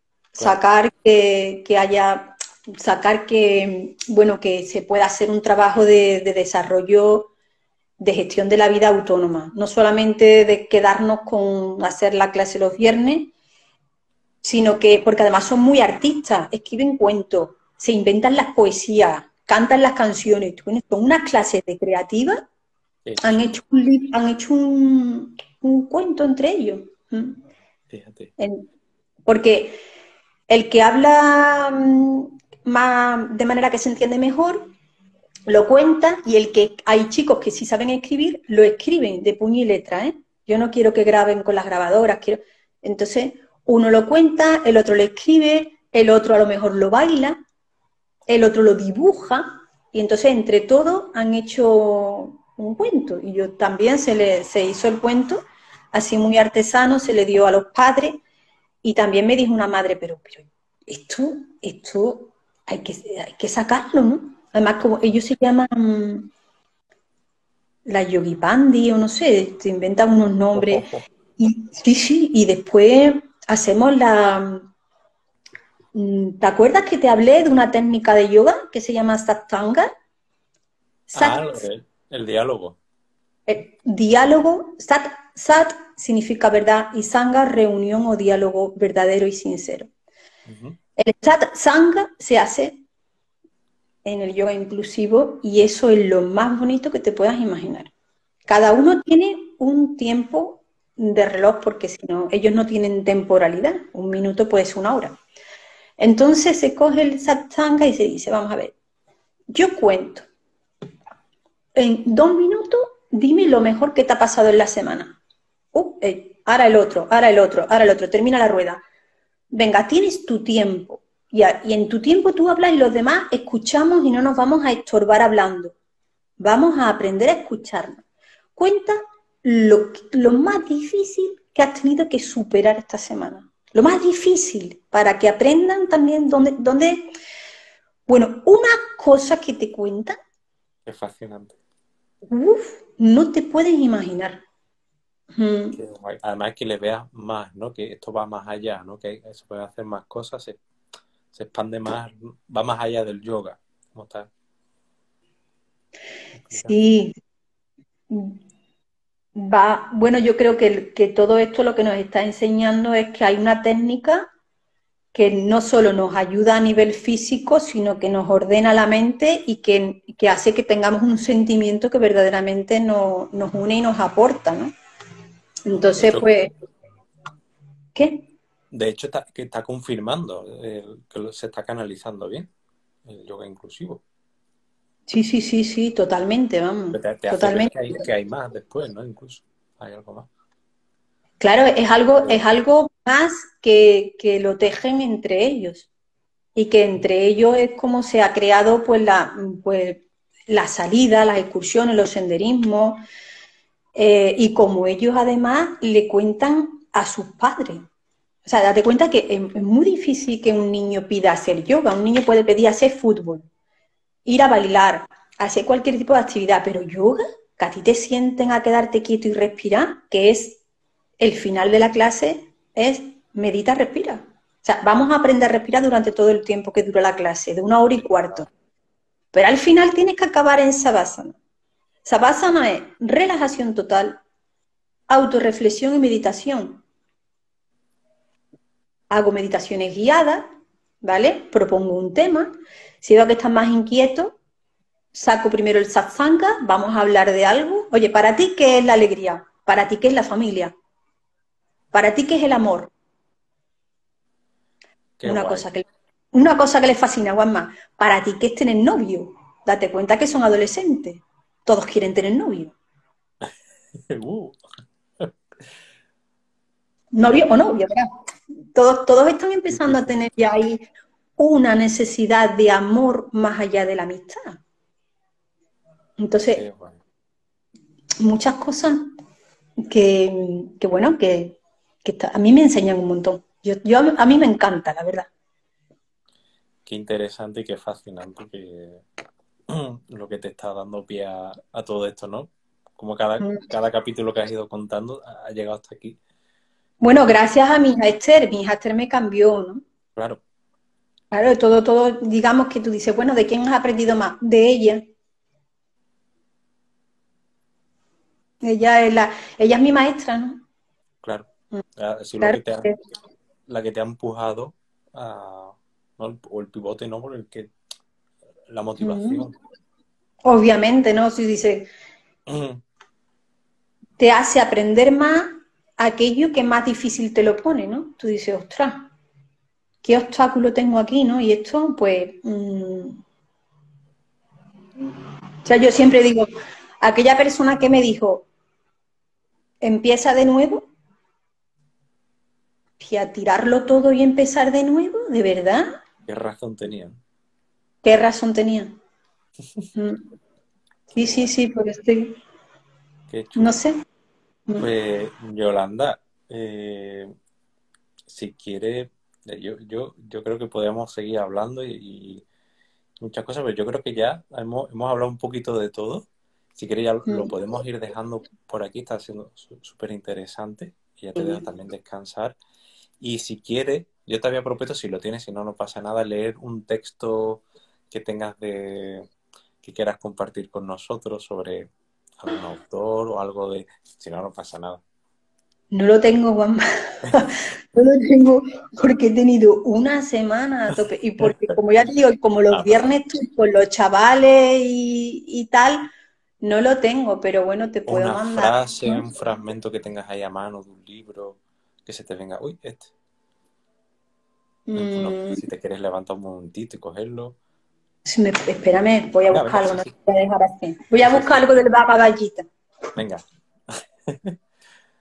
sacar que, haya, sacar que, bueno, que se pueda hacer un trabajo de, de desarrollo de gestión de la vida autónoma, no solamente de quedarnos con hacer la clase los viernes, sino que, porque además son muy artistas, escriben cuentos, se inventan las poesías, cantan las canciones, son unas clases de creativa, han hecho un, han hecho un, cuento entre ellos. Fíjate. porque el que habla mm, más, de manera que se entiende mejor, lo cuenta y el que hay chicos que sí saben escribir, lo escriben de puño y letra, ¿eh? Yo no quiero que graben con las grabadoras, quiero... Entonces, uno lo cuenta, el otro lo escribe, el otro a lo mejor lo baila, el otro lo dibuja, y entonces entre todos han hecho un cuento. Y yo también se, le, se hizo el cuento, así muy artesano, se le dio a los padres, y también me dijo una madre, pero, pero esto, esto hay que, hay que sacarlo, ¿no? Además, como ellos se llaman la Yogi Pandi, o no sé, se inventan unos nombres. Y, sí, sí, y después hacemos la... Mm, ¿Te acuerdas que te hablé de una técnica de yoga que se llama Sattanga? ah, el, diálogo. El diálogo, sat, sat significa verdad y sanga, reunión o diálogo verdadero y sincero. El sat sanga se hace en el yoga inclusivo y eso es lo más bonito que te puedas imaginar. Cada uno tiene un tiempo de reloj porque si no, ellos no tienen temporalidad. Un minuto puede ser una hora. Entonces se coge el satsanga y se dice, vamos a ver, yo cuento. En dos minutos, dime lo mejor que te ha pasado en la semana. Uh, ahora el otro, ahora el otro, ahora el otro, termina la rueda. Venga, tienes tu tiempo. Y, en tu tiempo tú hablas y los demás escuchamos y no nos vamos a estorbar hablando. Vamos a aprender a escucharnos. Cuenta lo, lo más difícil que has tenido que superar esta semana. Lo más difícil para que aprendan también dónde, dónde... Bueno, una cosa que te cuenta. Es fascinante. Uf, no te puedes imaginar. Además que le veas más, ¿no? Que esto va más allá, ¿no? Que se pueden hacer más cosas, se expande más, va más allá del yoga. ¿Cómo está? Sí. Va, bueno, yo creo que, que todo esto lo que nos está enseñando es que hay una técnica que no solo nos ayuda a nivel físico, sino que nos ordena la mente y que, hace que tengamos un sentimiento que verdaderamente nos une y nos aporta, ¿no? Entonces, pues, ¿qué? De hecho, está, que está confirmando que se está canalizando bien el yoga inclusivo. Sí, sí, sí, sí, totalmente, vamos. totalmente. Que hay, más después, ¿no? Incluso hay algo más. Claro, es algo, es algo más que, lo tejen entre ellos. Y que entre ellos es como se ha creado pues la, pues, la salida, las excursiones, los senderismos. Eh, y como ellos además le cuentan a sus padres. O sea, date cuenta que es muy difícil que un niño pida hacer yoga. Un niño puede pedir hacer fútbol, ir a bailar, hacer cualquier tipo de actividad, pero yoga, que a ti te sienten a quedarte quieto y respirar, que es el final de la clase, es medita, respira. O sea, vamos a aprender a respirar durante todo el tiempo que dura la clase, de una hora y cuarto. Pero al final tienes que acabar en Savasana. Savasana es relajación total, autorreflexión y meditación hago meditaciones guiadas, ¿vale? Propongo un tema. Si veo que estás más inquieto, saco primero el satsanga, vamos a hablar de algo. Oye, ¿para ti qué es la alegría? ¿Para ti qué es la familia? ¿Para ti qué es el amor? una cosa, que, una cosa que les fascina, Juanma. Para ti, ¿qué es tener novio? Date cuenta que son adolescentes. Todos quieren tener novio. Uh. Novio o novio, ¿verdad? Todos, todos están empezando a tener ya ahí una necesidad de amor más allá de la amistad. Entonces, muchas cosas que, bueno, que, a mí me enseñan un montón. Yo, a mí me encanta, la verdad. Qué interesante y qué fascinante que lo que te está dando pie a, todo esto, ¿no? Como cada, mm. cada capítulo que has ido contando ha llegado hasta aquí. Bueno, gracias a mi hija Esther, mi hija Esther me cambió, ¿no? Claro. Claro, todo, todo, digamos que tú dices, bueno, ¿de quién has aprendido más? De ella. Ella es, la, ella es mi maestra, ¿no? Claro. Mm. La que te ha empujado a, o el pivote, ¿no? Por el que la motivación. Obviamente, ¿no? Si dice, te hace aprender más aquello que más difícil te lo pone, ¿no? Tú dices, ostras, ¿qué obstáculo tengo aquí, no? Y esto, pues. Mm, o sea, yo siempre digo, aquella persona que me dijo, empieza de nuevo, y a tirarlo todo y empezar de nuevo, ¿de verdad? ¿Qué razón tenían? ¿Qué razón tenían? Mm. sí, sí, sí, porque estoy... no sé. Mm. Pues, Yolanda, eh, si quiere, yo, yo, yo creo que podemos seguir hablando y, muchas cosas, pero yo creo que ya hemos, hemos hablado un poquito de todo. Si quieres, ya lo, podemos ir dejando por aquí, está siendo súper interesante. Y ya te dejo también descansar. Y si quieres, yo te había propuesto, si lo tienes, si no, no pasa nada, leer un texto que tengas de que quieras compartir con nosotros sobre algún autor o algo de... Si no, no pasa nada. No lo tengo, Juan. no lo tengo porque he tenido una semana a tope. Y porque, como ya te digo, como los ah, viernes con los chavales y, tal, no lo tengo, pero bueno, te puedo una mandar. Frase, un fragmento que tengas ahí a mano de un libro, que se te venga, uy, este. Mm. si te quieres levantar un momentito y cogerlo espérame, voy a buscar algo, no voy a dejar así. Voy a buscar algo del Baba Gallita. Venga.